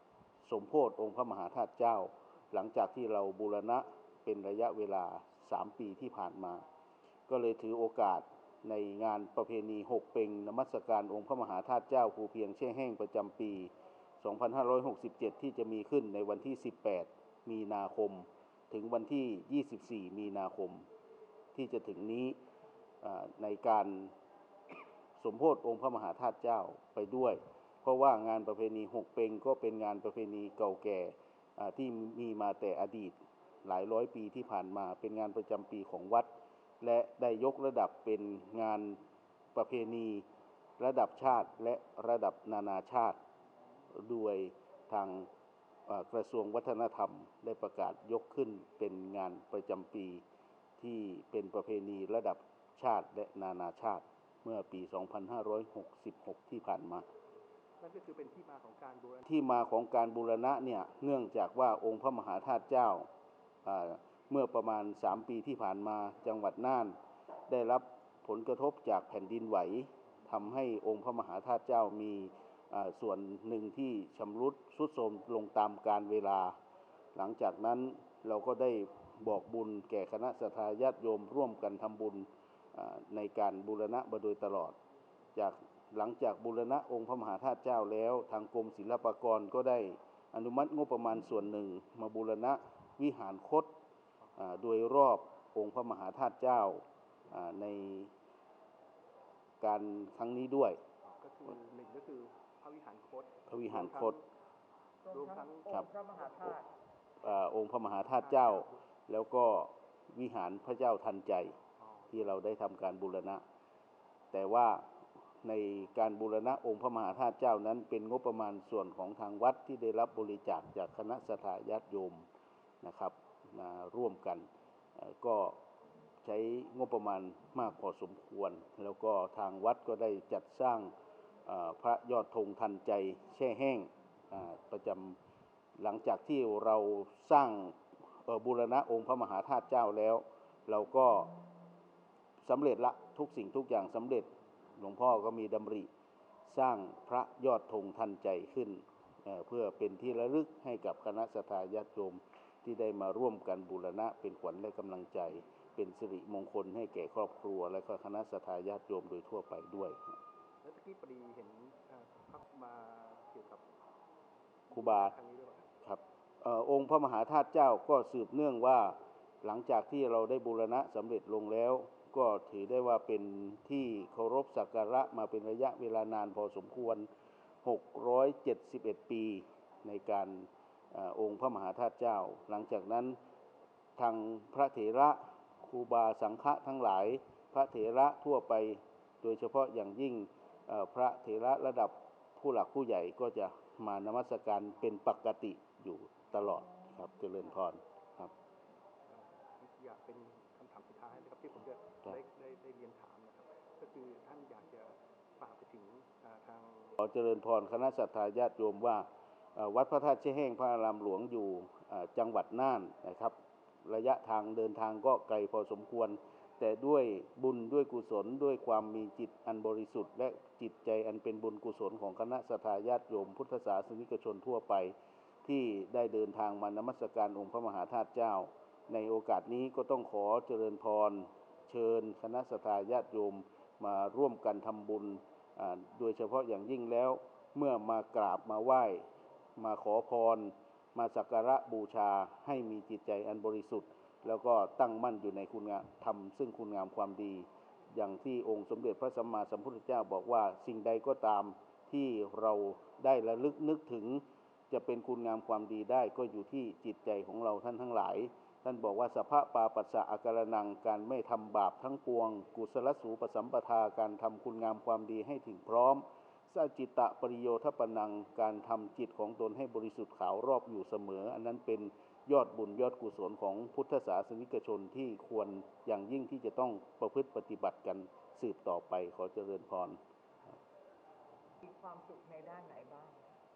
สมโพธิองค์พระมหาธาตุเจ้า หลังจากที่เราบูรณะเป็นระยะเวลา 3 ปีที่ผ่านมา ก็เลยถือโอกาสในงานประเพณีหกเปงนมัสการองค์พระมหาธาตุเจ้าภูเพียงแช่แห้งประจำปี 2567 ที่จะมีขึ้นในวันที่ 18 มีนาคม ถึงวันที่ 24 มีนาคม ที่จะถึงนี้ในการ สมโพธิองค์พระมหาธาตุเจ้าไปด้วย เพราะว่างานประเพณีหกเปงก็เป็นงานประเพณีเก่าแก่ที่มีมาแต่อดีตหลายร้อยปีที่ผ่านมาเป็นงานประจำปีของวัด และได้ยกระดับเป็นงานประเพณี ระดับชาติและระดับนานาชาติโดยทางกระทรวงวัฒนธรรมได้ประกาศยกขึ้นเป็นงานประจำปีที่เป็นประเพณีระดับชาติและนานาชาติ เมื่อปี 2566 ที่ผ่านมา นั่นก็คือเป็นที่มาของการบูรณะที่มาของการบูรณะเนี่ยเนื่องจากว่าองค์พระมหาธาตุเจ้าอ่าเมื่อประมาณ 3 ปีที่ผ่านมาจังหวัดน่าน ได้รับผลกระทบจากแผ่นดินไหวทำให้องค์พระมหาธาตุเจ้ามีอ่าส่วนหนึ่งที่ชำรุดทรุดโทรมลงตามการเวลา หลังจากนั้นเราก็ได้บอกบุญแก่คณะสัตยาญาติโยมร่วมกันทำบุญอ่า ในการบูรณะมาโดยตลอด จากหลังจากบูรณะองค์พระมหาธาตุเจ้าแล้ว ทางกรมศิลปากรก็ได้อนุมัติงบประมาณส่วนหนึ่ง มาบูรณะวิหารคตอ่าโดยรอบองค์พระมหาธาตุเจ้าอ่าในการครั้งนี้ด้วย ก็คือหนึ่งก็คือพระวิหารคตพระวิหารคตรวมทั้งครับพระมหาธาตุอ่าองค์พระมหาธาตุเจ้า แล้วก็วิหารพระเจ้าทันใจอ๋อ ที่เราได้ทำการบูรณะ แต่ว่าในการบูรณะองค์พระมหาธาตุเจ้านั้น เป็นงบประมาณส่วนของทางวัดที่ได้รับบริจาคจากคณะสัตยาติโยมนะครับมาร่วมกันก็ใช้งบประมาณมากพอสมควร แล้วก็ทางวัดก็ได้จัดสร้างพระยอดธงทันใจแช่แห้งประจำหลังจากที่เราสร้างบูรณะองค์พระมหาธาตุเจ้าแล้ว เราก็ สำเร็จละทุกสิ่งทุกอย่างสำเร็จ หลวงพ่อก็มีดำริ สร้างพระยอดธงทันใจขึ้นเอ่อเพื่อเป็นที่ระลึกให้กับคณะสัตยาติโยมที่ได้มาร่วมกันบูรณะเป็นขวัญและกำลังใจ เป็นสิริมงคลให้แก่ครอบครัว และก็คณะสัตยาติโยมโดยทั่วไปด้วยแล้วตะกี้พอดีเห็นเอ่อพักมาเกี่ยวกับครูบาครั้งนี้ด้วยป่ะครับเออองค์พระมหาธาตุเจ้าก็สืบเนื่องว่าหลังจากที่เราได้บูรณะสำเร็จลงแล้ว ก็ถือได้ว่าเป็นที่เคารพสักการะมาเป็นระยะเวลานานพอสมควร 671 ปีในการออองค์พระมหาธาตุเจ้า หลังจากนั้นทางพระเถระครูบาสังฆะทั้งหลาย พระเถระทั่วไปโดยเฉพาะอย่างยิ่งพระเถระระดับผู้หลักผู้ใหญ่ก็จะมานมัสการเป็นปกติอยู่ตลอดครับเจริญพรครับอยากเป็น ได้ได้ได้เรียนถามนะครับ ก็คือท่านอยากจะฝากไปถึงอ่าทางขอเจริญพรคณะสัตยาญาติโยมว่าเอ่อวัดพระธาตุเชแห้งพระอารามหลวงอยู่เอ่อจังหวัดน่านนะครับ ระยะทางเดินทางก็ไกลพอสมควร แต่ด้วยบุญด้วยกุศลด้วยความมีจิตอันบริสุทธิ์ และจิตใจอันเป็นบุญกุศลของคณะสัตยาญาติโยม พุทธศาสนิกชนทั่วไป ที่ได้เดินทางมานมัสการองค์พระมหาธาตุเจ้า ในโอกาสนี้ก็ต้องขอเจริญพร เชิญคณะสตาญาติโยมมาร่วมกันทำบุญ โดยเฉพาะอย่างยิ่งแล้ว เมื่อมากราบมาไหว้ มาขอพร มาสักการะบูชาให้มีจิตใจอันบริสุทธิ์ แล้วก็ตั้งมั่นอยู่ในคุณงามทำซึ่งคุณงามความดี อย่างที่องค์สมเด็จพระสัมมาสัมพุทธเจ้าบอกว่าสิ่งใดก็ตามที่เราได้ระลึกนึกถึง จะเป็นคุณงามความดีได้ก็อยู่ที่จิตใจของเราท่านทั้งหลาย ท่านบอกว่าสภะปาปัสสะอาการนังการไม่ทำบาปทั้งปวง กุศลสูปสัมปทาการทำคุณงามความดีให้ถึงพร้อมสัจจิตะปริโยทปนังการทำจิตของตนให้บริสุทธิ์ขาวรอบอยู่เสมอ อันนั้นเป็นยอดบุญยอดกุศลของพุทธศาสนิกชนที่ควรอย่างยิ่งที่จะต้องประพฤติปฏิบัติกันสืบต่อไปขอเจริญพรมีความสุขในด้านไหนบ้าง